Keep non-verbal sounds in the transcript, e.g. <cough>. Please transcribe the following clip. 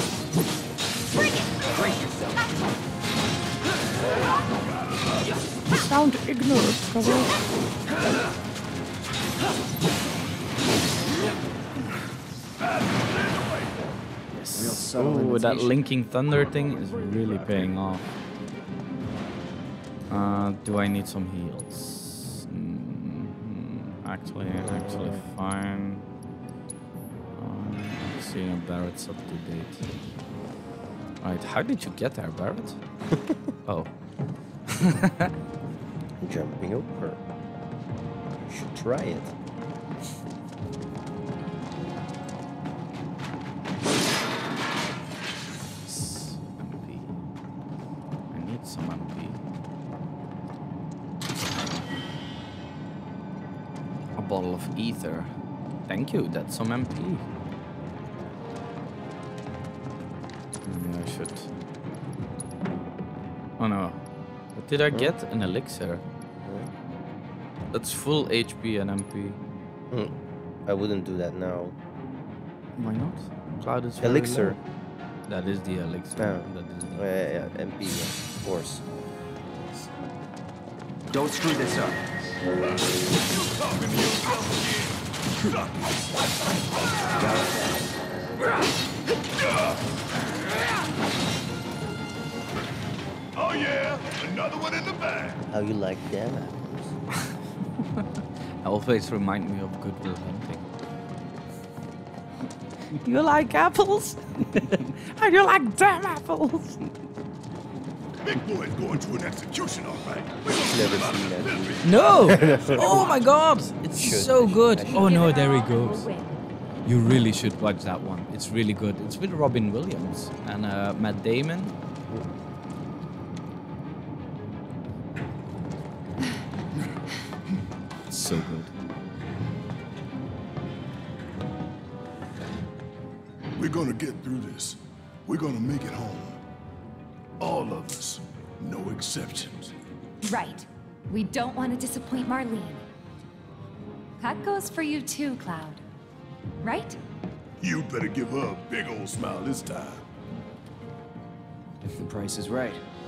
Brace yourself. Sound ignorant. Real subtle Ooh, that linking thunder thing is really paying off. Uh, do I need some heals? Actually, actually fine. Um, if Barrett's up to date. Alright, how did you get there, Barrett? <laughs> oh. <laughs> Jumping over. You should try it. Of ether. Thank you, that's some MP. Maybe I should. Oh no. What did I get? An elixir. That's full HP and MP. Hmm. I wouldn't do that now. Why not? Cloud is very Elixir. low. That is the elixir. No. That is Oh, the yeah, yeah, MP, yeah, of course. Don't screw this up. Talking to yourself again. Oh yeah, another one in the bag. How you like them apples? <laughs> always remind me of Good Will Hunting. you like apples? <laughs> How you like damn apples? <laughs> Big boy's going to an execution, all right. Never get him out seen that. No! oh <laughs> my god! It's Should. so good. Oh no, there he all and we'll goes. You really should watch that one. It's really good. It's with Robin Williams and uh, Matt Damon. It's <laughs> so good. We're gonna get through this. We're gonna make it home. All of us, no exceptions. Right. We don't want to disappoint Marlene. That goes for you too, Cloud. Right? You better give her a big old smile this time. If the price is right.